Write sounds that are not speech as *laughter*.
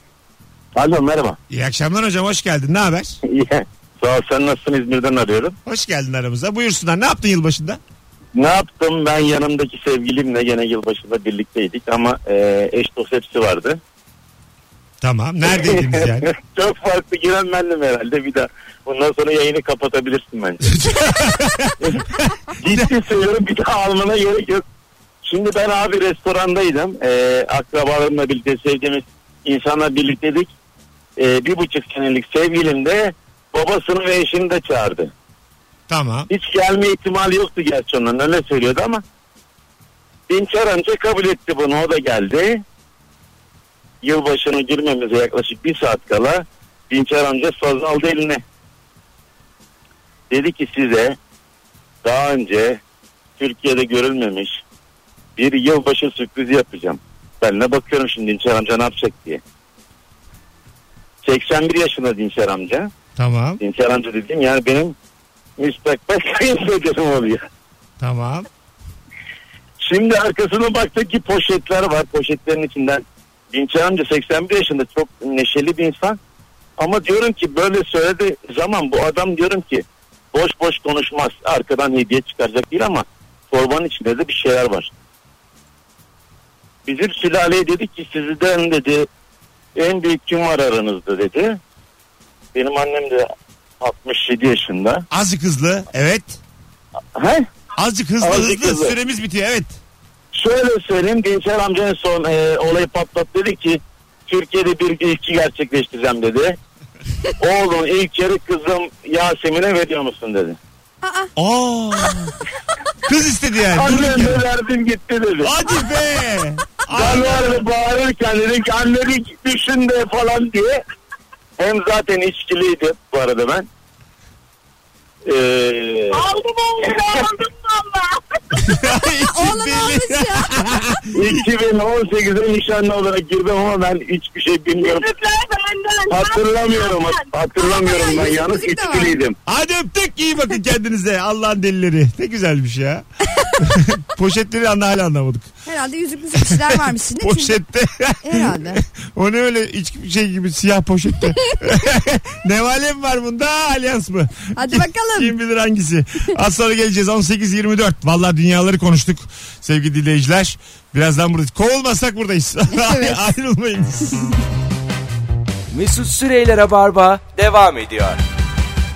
Alo merhaba. İyi akşamlar hocam hoş geldin. Ne haber? Sağ ol sen nasılsın İzmir'den arıyorum. Hoş geldin aramıza. Buyursunlar. Ne yaptın yılbaşında? Ne yaptım ben yanımdaki sevgilimle gene yılbaşında birlikteydik ama e, eş dost hepsi vardı. Tamam. Neredeydiniz *laughs* yani? *laughs* Çok farklı giren bendim herhalde bir daha. Bundan sonra yayını kapatabilirsin bence. *laughs* Ciddi söylüyorum bir daha almana gerek yok. Şimdi ben abi restorandaydım. Ee, akrabalarımla birlikte sevdiğimiz insanla birlikteydik. Ee, bir buçuk senelik sevgilim de babasını ve eşini de çağırdı. tamam. Hiç gelme ihtimali yoktu gerçi onların öyle söylüyordu ama. Dinçer amca kabul etti bunu o da geldi. Yılbaşına girmemize yaklaşık bir saat kala Dinçer amca saz aldı eline. Dedi ki size daha önce Türkiye'de görülmemiş bir yılbaşı sürprizi yapacağım. Ben ne bakıyorum şimdi Dinçer amca ne yapacak diye. 81 yaşında Dinçer amca. Tamam. Dinçer amca dedim yani benim müstakbel *laughs* kayınpederim oluyor. Tamam. Şimdi arkasına baktık ki poşetler var. Poşetlerin içinden Dinçer amca 81 yaşında çok neşeli bir insan. Ama diyorum ki böyle söyledi zaman bu adam diyorum ki boş boş konuşmaz. Arkadan hediye çıkaracak değil ama torbanın içinde de bir şeyler var. Bizim sülaleye dedi ki sizden dedi en büyük kim var aranızda dedi. Benim annem de 67 yaşında. Azıcık hızlı. Evet. He? Azıcık hızlı Azıcık hızlı. hızlı. Süremiz bitiyor. Evet. Şöyle söyleyeyim Dinçer amcanın son e, olayı patlat dedi ki Türkiye'de bir ilki gerçekleştireceğim dedi. Oğlum ilk yarı kızım Yasemin'e veriyor musun dedi. Aa, Aa. Kız istedi yani. Durduk Annem yere. de verdim gitti dedi. Hadi be. Ben vardı bağırırken dedim ki anne bir düşün de falan diye. Hem zaten içkiliydi bu arada ben. Ee, Aldım oğlum aldım valla. *laughs* Oğlan almış ya. 2018'e nişanlı olarak girdim ama ben hiçbir şey bilmiyorum. Sürprizler benden. Hatırlamıyorum hatırlamıyorum ben yalnız Müzik de var. içkiliydim. Hadi öptük. İyi bakın kendinize. Allah'ın delileri. Ne güzelmiş ya. Poşetleri anla hala anlamadık. Herhalde yüzüklü kişiler varmış şimdi. Çünkü- Poşette. *laughs* Herhalde. o ne öyle içki şey gibi siyah *laughs* poşette. ne valem var bunda? Alyans mı? Hadi bakalım. Kim bilir hangisi. Az sonra geleceğiz 18-24. Vallahi dünyaları konuştuk sevgili dinleyiciler. Birazdan buradayız. Kovulmasak buradayız. *laughs* Evet. Ayrılmayınız. Mesut Süreyler'e barba devam ediyor.